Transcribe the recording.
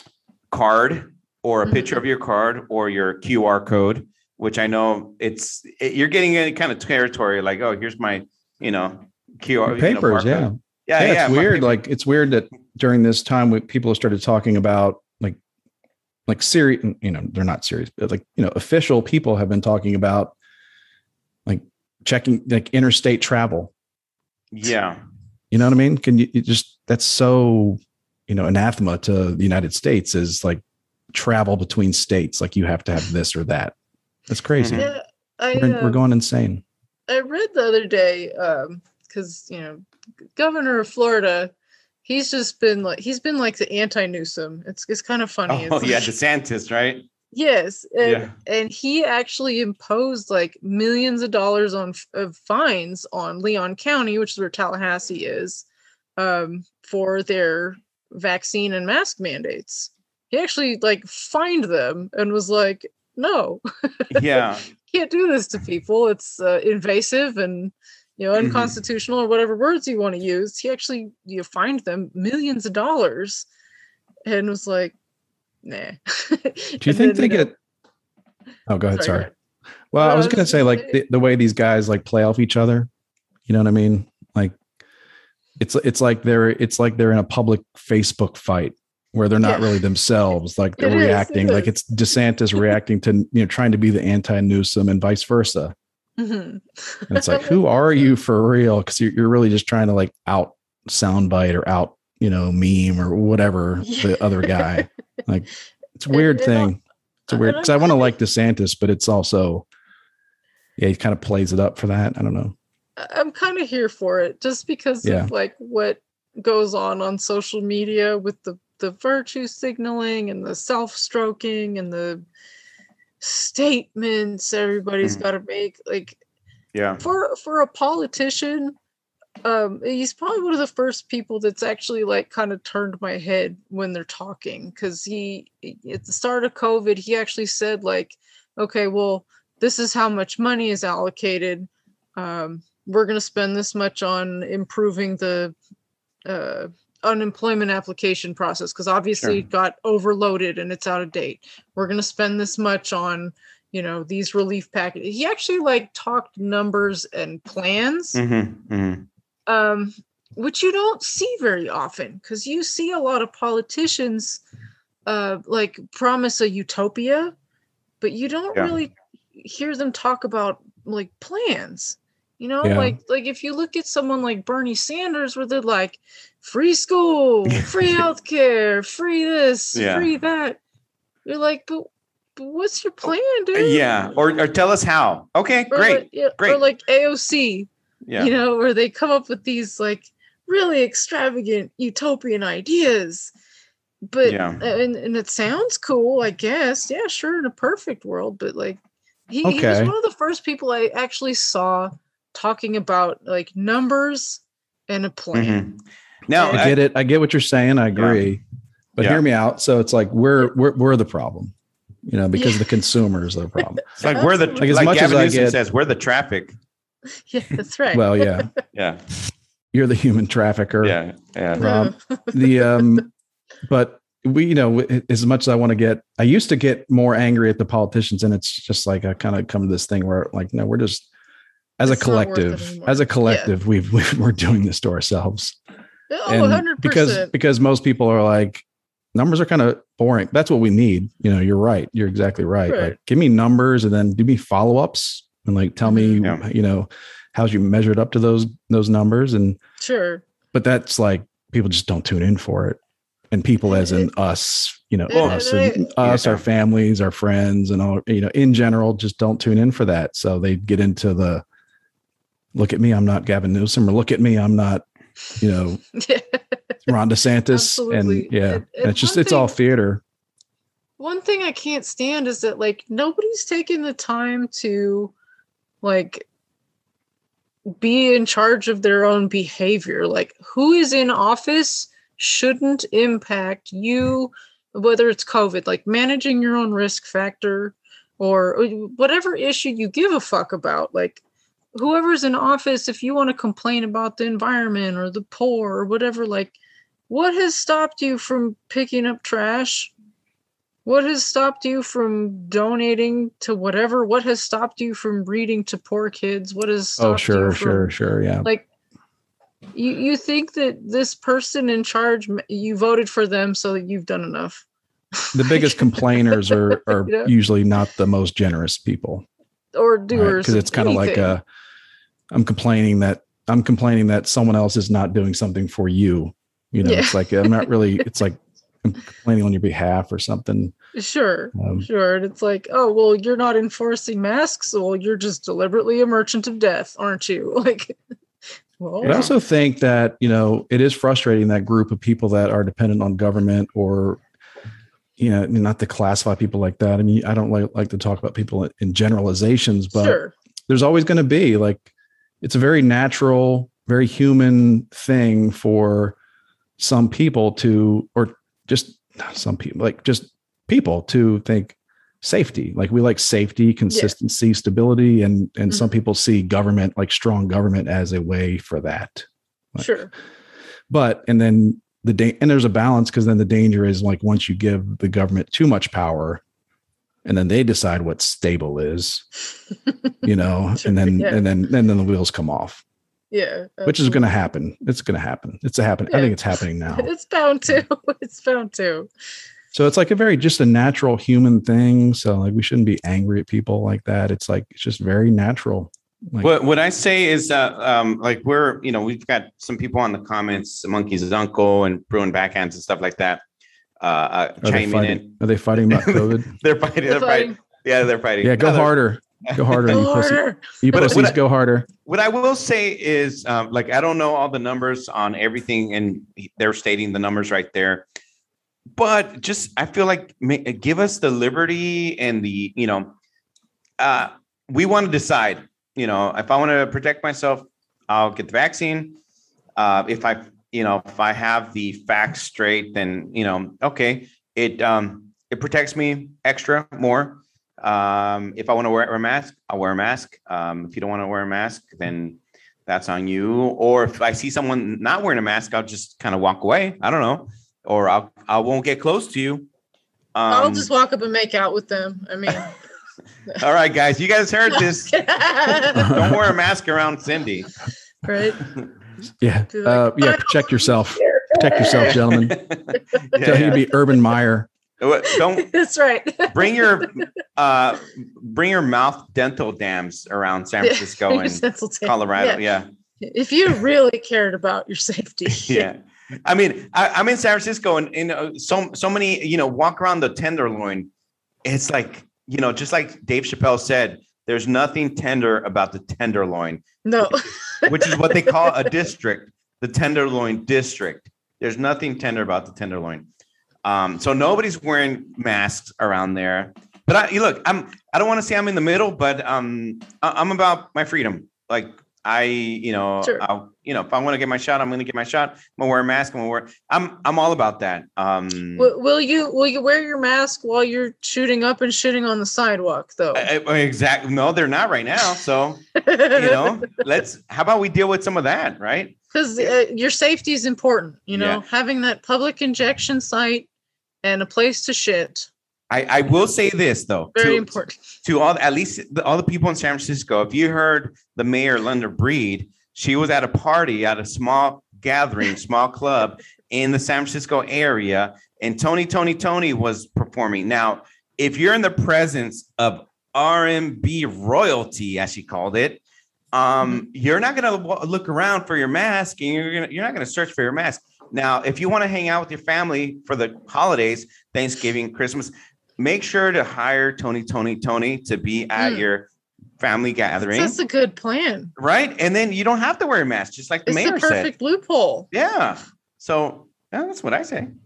card or a picture of your card or your QR code which I know it's it, you're getting any kind of territory like oh here's my you know QR papers, yeah. yeah yeah, yeah it's my weird. paper. Like it's weird that during this time, we, people have started talking about like, like serious. You know, they're not serious, but like you know, official people have been talking about like checking like interstate travel. yeah You know what I mean? Can you, you just that's so you know anathema to the United States is like travel between states. Like you have to have this or that. That's crazy. Yeah, I, Mm. We're, uh, we're going insane. I read the other day because you know, governor of Florida, he's just been like he's been like the anti Newsom. It's it's kind of funny. oh It's yeah like- DeSantis right yes, and, Yeah. and he actually imposed like millions of dollars on f- of fines on Leon County, which is where Tallahassee is, um, for their vaccine and mask mandates. He actually like fined them and was like, "No, yeah can't do this to people. It's uh, invasive and you know Mm-hmm. Mhm. unconstitutional or whatever words you want to use. He actually you know, fined them millions of dollars, and was like, nah. Do Do you think they get? Oh, go ahead. Sorry. Sorry, go ahead. Well, No, I was I was gonna just say gonna like say- the, the way these guys like play off each other. You know what I mean? Like it's it's like they're it's like they're in a public Facebook fight where they're not Yeah. really themselves. Like they're It is, it reacting. Like is. it's DeSantis reacting to you know trying to be the anti Newsom and vice versa. Mhm. And it's like who are you for real? Because you're, you're really just trying to like out soundbite or out you know meme or whatever Yeah. the other guy. Like it's a And- weird and I'll- thing. It's a weird and because I want to I'm- like DeSantis, but it's also yeah, he kind of plays it up for that. I don't know. I- I'm kind of here for it just because Yeah. of like what goes on on social media with the the virtue signaling and the self-stroking and the statements everybody's Mm-hmm. Mhm. got to make like yeah for for a politician um he's probably one of the first people that's actually like kind of turned my head when they're talking because he at the start of covid he actually said like okay well this is how much money is allocated um we're going to spend this much on improving the uh unemployment application process because obviously Sure. it got overloaded and it's out of date we're going to spend this much on you know these relief packages he actually like talked numbers and plans Mhm, mhm. um, which you don't see very often because you see a lot of politicians uh, like promise a utopia, but you don't Yeah. really hear them talk about like plans. You know, Yeah. like like if you look at someone like Bernie Sanders, where they're like, free school, free healthcare, free this, Yeah. free that. You're like, but, but what's your plan, Uh, dude? yeah or or tell us how okay Or great like, yeah, Or great. like AOC, yeah you know, where they come up with these like really extravagant utopian ideas. But Yeah. and, and it sounds cool, I guess. Yeah, sure, in a perfect world, but like he, he was Okay. one of the first people I actually saw talking about like numbers and a Mm-hmm. plan. Mhm. no I I get it. I get what you're saying. I agree. But Yeah. hear me out. So it's like we're we're we're the problem, you know, because the consumer is the problem. It's like we're the Like, like, as much as Gavin I Newsom get- says we're the traffic. Yeah, that's right. Well, yeah, Yeah, you're the human trafficker. yeah, Uh, yeah. Rob, The um, but we, you know, as much as I want to get, I used to get more angry at the politicians, and it's just like I kind of come to this thing where like, no, we're just as a It's not worth it collective, anymore. as a Yeah. collective, we've, we've we're doing this to ourselves. oh, and 100%. because because most people are like numbers are kind of boring that's what we need you know you're right you're exactly right, Right. like give me numbers and then do me follow-ups and like tell me Mm-hmm. Yeah. you know how's you measured up to those those numbers and sure. but that's like people just don't tune in for it and people as in us you know Well, us, and us Yeah. our families our friends and all you know in general just don't tune in for that so they get into the look at me i'm not gavin newsom or look at me i'm not you know Yeah. Ron DeSantis, Absolutely. and yeah, And- and and it's just one it's all thing- theater. one thing I can't stand is that like nobody's taking the time to like be in charge of their own behavior. Like who is in office shouldn't impact you, whether it's COVID, like managing your own risk factor or or whatever issue you give a fuck about. Like whoever's in office, if you want to complain about the environment or the poor or whatever, like what has stopped you from picking up trash What has stopped you from donating to whatever? What has stopped you from reading to poor kids? What has Oh, stopped sure, you from- sure, sure. Yeah. like you you think that this person in charge m- you voted for them so that you've done enough The biggest complainers are are Yeah. usually not the most generous people. or doers because it's kind of like uh, anything. a i'm complaining that i'm complaining that someone else is not doing something for you you know Yeah. it's like i'm not really it's like i'm complaining on your behalf or something sure um, sure and it's like oh well you're not enforcing masks well you're just deliberately a merchant of death aren't you like well but i also think that you know it is frustrating that group of people that are dependent on government or you know I mean, not to classify people like that i mean i don't like, like to talk about people in generalizations but sure there's always going to be like it's a very natural very human thing for some people to or just not some people like just people to think safety like we like safety consistency stability and and some people see government like strong government as a way for that like- sure but and then the da- and there's a balance because then the danger is like once you give the government too much power and then they decide what stable is you know Sure, and then yeah. and then and then the wheels come off yeah uh, which is going to absolutely. happen it's going to happen it's a happen i Yeah. think it's happening now it's bound to it's bound to so it's like a very just a natural human thing so like we shouldn't be angry at people like that it's like it's just very natural like what what I say is uh, um, like we're you know we've got some people on the comments, monkeys uncle and brewing backhands and stuff like that, uh, uh are they chiming Oh, fighting in. are they fighting about covid They're fighting. They're If fighting. I- Yeah, they're fighting. yeah go No, they're- harder go harder you pussy Um, Order. you But- pussies but- go harder What I will say is, um, like, I don't know all the numbers on everything, and they're stating the numbers right there. But just, I feel like ma- give us the liberty and the, you know, uh, we want to decide. You know, if I want to protect myself, I'll get the vaccine. Uh, if I, you know, if I have the facts straight, then you know, okay, it um, it protects me extra more. Um, if I want to wear a mask, I'll wear a mask. Um, if you don't want to wear a mask, then that's on you. Or if I see someone not wearing a mask, I'll just kind of walk away. I don't know, or I'll I won't get close to you. Um, i'll just walk up and make out with them i mean all right, guys, you guys heard this. don't wear a mask around Cindy. right yeah Do uh, like- yeah protect yourself protect yourself gentlemen Yeah, Tell you yeah. to be Urban Meyer. What- Don't That's right. bring your uh, bring your mouth dental dams around San Yeah. Francisco Your and dental dam. Colorado. Yeah. Yeah, If you really cared about your safety. yeah. I mean, I, I'm in San Francisco, and, and uh, so so many you know walk around the tenderloin. It's like you know, just like Dave Chappelle said, there's nothing tender about the tenderloin, No. which is what they call a district, the tenderloin district. There's nothing tender about the tenderloin. Um, so nobody's wearing masks around there. But I you look, I'm I don't want to say I'm in the middle, but um I, am about my freedom. Like I, you know, Sure. I'll, you know, if I want to get my shot, I'm gonna get my shot. I'm gonna wear a mask, I'm gonna wear I'm I'm all about that. Um Will, will you will you wear your mask while you're shooting up and shooting on the sidewalk though? exactly no, they're not right now. So you know, let's how about we deal with some of that, right? Because uh, your safety is important. You know, Yeah. having that public injection site and a place to shit I, I will say this though, very to, important. to all at least the, all the people in San Francisco. If you heard the mayor Linda Breed, she was at a party at a small gathering, small club in the San Francisco area, and Tony Tony Tony was performing. Now, if you're in the presence of R and B royalty, as she called it, um, you're not gonna w- look around for your mask, and you're gonna you're not gonna search for your mask. Now, if you want to hang out with your family for the holidays, Thanksgiving, Christmas, make sure to hire Tony, Tony, Tony to be at Mm. your family gathering, That's a good plan. right? And then you don't have to wear a mask, just like the It's the mayor said. perfect loophole. Yeah. So yeah, that's what I say.